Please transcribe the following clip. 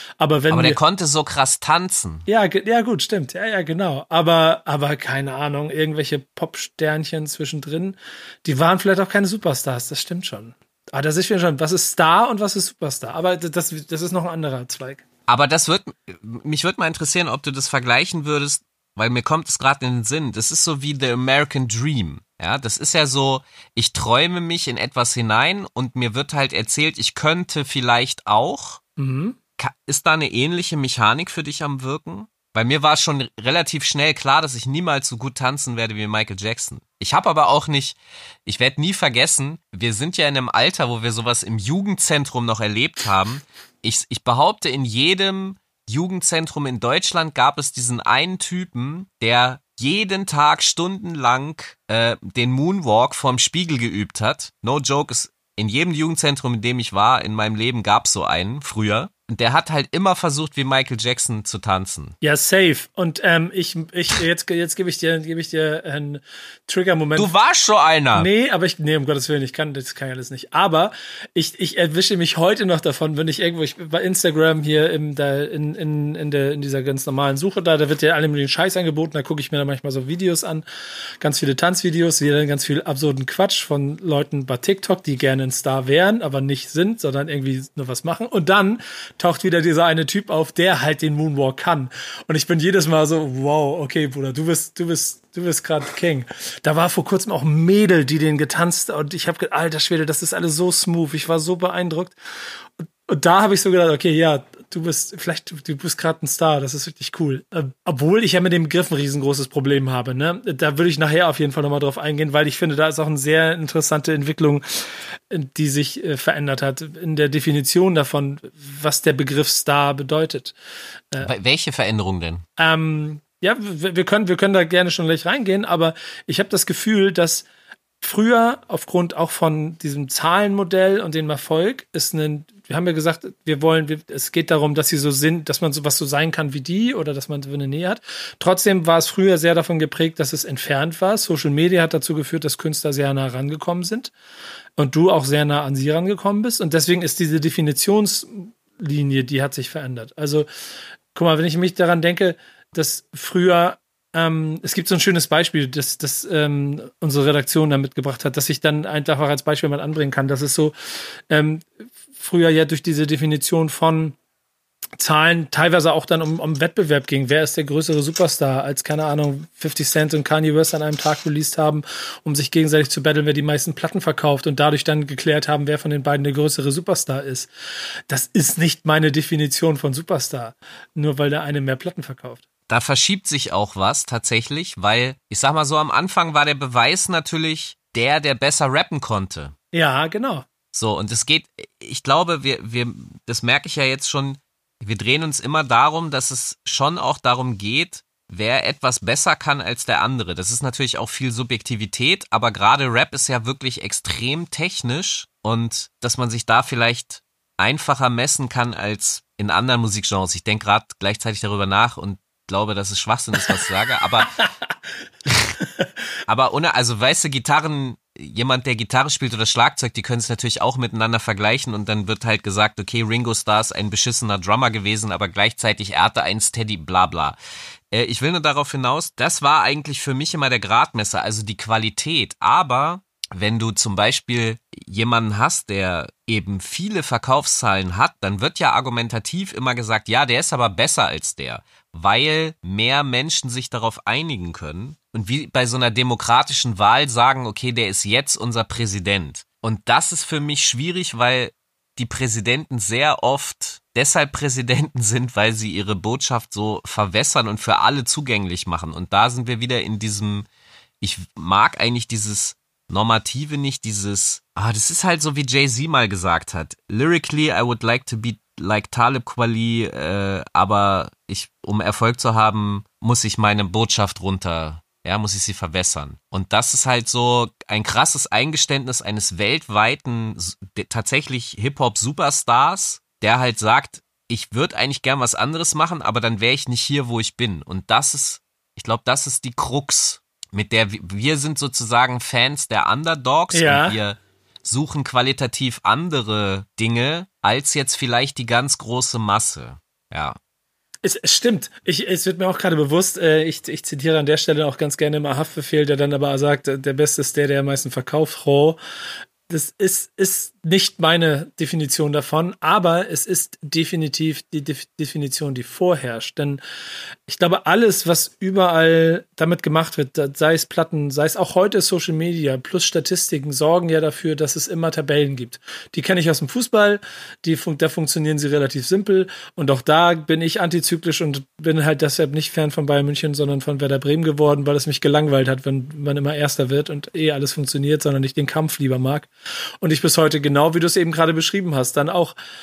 Aber wenn. Aber der konnte so krass tanzen. Ja, ja, gut, stimmt. Ja, ja, genau. Aber, aber keine Ahnung, irgendwelche Pop-Sternchen zwischendrin, die waren vielleicht auch keine Superstars, das stimmt schon. Ah, das ist ja schon, was ist Star und was ist Superstar. Aber das, das ist noch ein anderer Zweig. Aber das wird, mich würde mal interessieren, ob du das vergleichen würdest, weil mir kommt es gerade in den Sinn. Das ist so wie The American Dream. Ja, das ist ja so, ich träume mich in etwas hinein und mir wird halt erzählt, ich könnte vielleicht auch. Mhm. Ist da eine ähnliche Mechanik für dich am Wirken? Bei mir war schon relativ schnell klar, dass ich niemals so gut tanzen werde wie Michael Jackson. Ich habe aber auch nicht, ich werde nie vergessen, wir sind ja in einem Alter, wo wir sowas im Jugendzentrum noch erlebt haben. Ich, ich behaupte, in jedem Jugendzentrum in Deutschland gab es diesen einen Typen, der jeden Tag stundenlang äh, den Moonwalk vorm Spiegel geübt hat. No joke, in jedem Jugendzentrum, in dem ich war, in meinem Leben gab es so einen früher. Der hat halt immer versucht, wie Michael Jackson zu tanzen. Ja, safe. Und ähm, ich, ich, jetzt, jetzt gebe ich dir, gebe ich dir einen Trigger-Moment. Du warst schon einer. Nee, aber ich, nee, um Gottes Willen, ich kann, das kann ich alles nicht. Aber ich, ich erwische mich heute noch davon, wenn ich irgendwo, ich bei Instagram hier im, da, in, in, in, der, in dieser ganz normalen Suche da, da wird ja allem den Scheiß angeboten, da gucke ich mir dann manchmal so Videos an, ganz viele Tanzvideos, dann ganz viel absurden Quatsch von Leuten bei TikTok, die gerne ein Star wären, aber nicht sind, sondern irgendwie nur was machen. Und dann taucht wieder dieser eine Typ auf, der halt den Moonwalk kann. Und ich bin jedes Mal so, wow, okay, Bruder, du bist, du bist, du bist gerade King. Da war vor kurzem auch ein Mädel, die den getanzt und ich habe alter Schwede, das ist alles so smooth. Ich war so beeindruckt. Und, und da habe ich so gedacht, okay, ja, du bist vielleicht, du bist gerade ein Star, das ist wirklich cool. Äh, obwohl ich ja mit dem Begriff ein riesengroßes Problem habe. Ne? Da würde ich nachher auf jeden Fall nochmal drauf eingehen, weil ich finde, da ist auch eine sehr interessante Entwicklung, die sich äh, verändert hat in der Definition davon, was der Begriff Star bedeutet. Äh, Welche Veränderung denn? Ähm, ja, wir können, wir können da gerne schon gleich reingehen, aber ich habe das Gefühl, dass früher aufgrund auch von diesem Zahlenmodell und dem Erfolg ist ein wir haben ja gesagt, wir wollen, wir, es geht darum, dass sie so sind, dass man sowas so sein kann wie die oder dass man so eine Nähe hat. Trotzdem war es früher sehr davon geprägt, dass es entfernt war. Social Media hat dazu geführt, dass Künstler sehr nah rangekommen sind und du auch sehr nah an sie rangekommen bist. Und deswegen ist diese Definitionslinie, die hat sich verändert. Also, guck mal, wenn ich mich daran denke, dass früher ähm, es gibt so ein schönes Beispiel, das, das ähm, unsere Redaktion da mitgebracht hat, dass ich dann einfach als Beispiel mal anbringen kann. Das ist so, ähm, früher ja durch diese Definition von Zahlen teilweise auch dann um, um Wettbewerb ging. Wer ist der größere Superstar, als, keine Ahnung, 50 Cent und Kanye West an einem Tag released haben, um sich gegenseitig zu battlen, wer die meisten Platten verkauft und dadurch dann geklärt haben, wer von den beiden der größere Superstar ist. Das ist nicht meine Definition von Superstar, nur weil der eine mehr Platten verkauft. Da verschiebt sich auch was tatsächlich, weil ich sag mal so, am Anfang war der Beweis natürlich der, der besser rappen konnte. Ja, genau. So, und es geht, ich glaube, wir, wir, das merke ich ja jetzt schon, wir drehen uns immer darum, dass es schon auch darum geht, wer etwas besser kann als der andere. Das ist natürlich auch viel Subjektivität, aber gerade Rap ist ja wirklich extrem technisch und dass man sich da vielleicht einfacher messen kann als in anderen Musikgenres. Ich denke gerade gleichzeitig darüber nach und glaube, dass es Schwachsinn ist, was ich sage, aber aber ohne, also weißt du, Gitarren jemand, der Gitarre spielt oder Schlagzeug, die können es natürlich auch miteinander vergleichen und dann wird halt gesagt, okay, Ringo Starr ist ein beschissener Drummer gewesen, aber gleichzeitig er hatte einen Steady, bla bla. Äh, ich will nur darauf hinaus, das war eigentlich für mich immer der Gradmesser, also die Qualität. Aber wenn du zum Beispiel jemanden hast, der eben viele Verkaufszahlen hat, dann wird ja argumentativ immer gesagt, ja, der ist aber besser als der, weil mehr Menschen sich darauf einigen können und wie bei so einer demokratischen Wahl sagen, okay, der ist jetzt unser Präsident. Und das ist für mich schwierig, weil die Präsidenten sehr oft deshalb Präsidenten sind, weil sie ihre Botschaft so verwässern und für alle zugänglich machen. Und da sind wir wieder in diesem, ich mag eigentlich dieses Normative nicht, dieses, ah, das ist halt so wie Jay-Z mal gesagt hat. Lyrically, I would like to be like Talib Kweli, äh, aber ich, um Erfolg zu haben, muss ich meine Botschaft runter ja, muss ich sie verwässern. Und das ist halt so ein krasses Eingeständnis eines weltweiten, tatsächlich Hip-Hop-Superstars, der halt sagt, ich würde eigentlich gern was anderes machen, aber dann wäre ich nicht hier, wo ich bin. Und das ist, ich glaube, das ist die Krux, mit der wir, wir sind sozusagen Fans der Underdogs ja. und wir suchen qualitativ andere Dinge als jetzt vielleicht die ganz große Masse. Ja. Es, es stimmt. Ich, es wird mir auch gerade bewusst, äh, ich, ich zitiere an der Stelle auch ganz gerne immer Haftbefehl, der dann aber sagt, der Beste ist der, der am meisten verkauft. Ho. das ist, ist nicht meine Definition davon, aber es ist definitiv die De Definition, die vorherrscht. Denn ich glaube, alles, was überall damit gemacht wird, sei es Platten, sei es auch heute Social Media plus Statistiken, sorgen ja dafür, dass es immer Tabellen gibt. Die kenne ich aus dem Fußball, die, da funktionieren sie relativ simpel und auch da bin ich antizyklisch und bin halt deshalb nicht Fan von Bayern München, sondern von Werder Bremen geworden, weil es mich gelangweilt hat, wenn man immer Erster wird und eh alles funktioniert, sondern ich den Kampf lieber mag. Und ich bis heute, genau wie du es eben gerade beschrieben hast, dann auch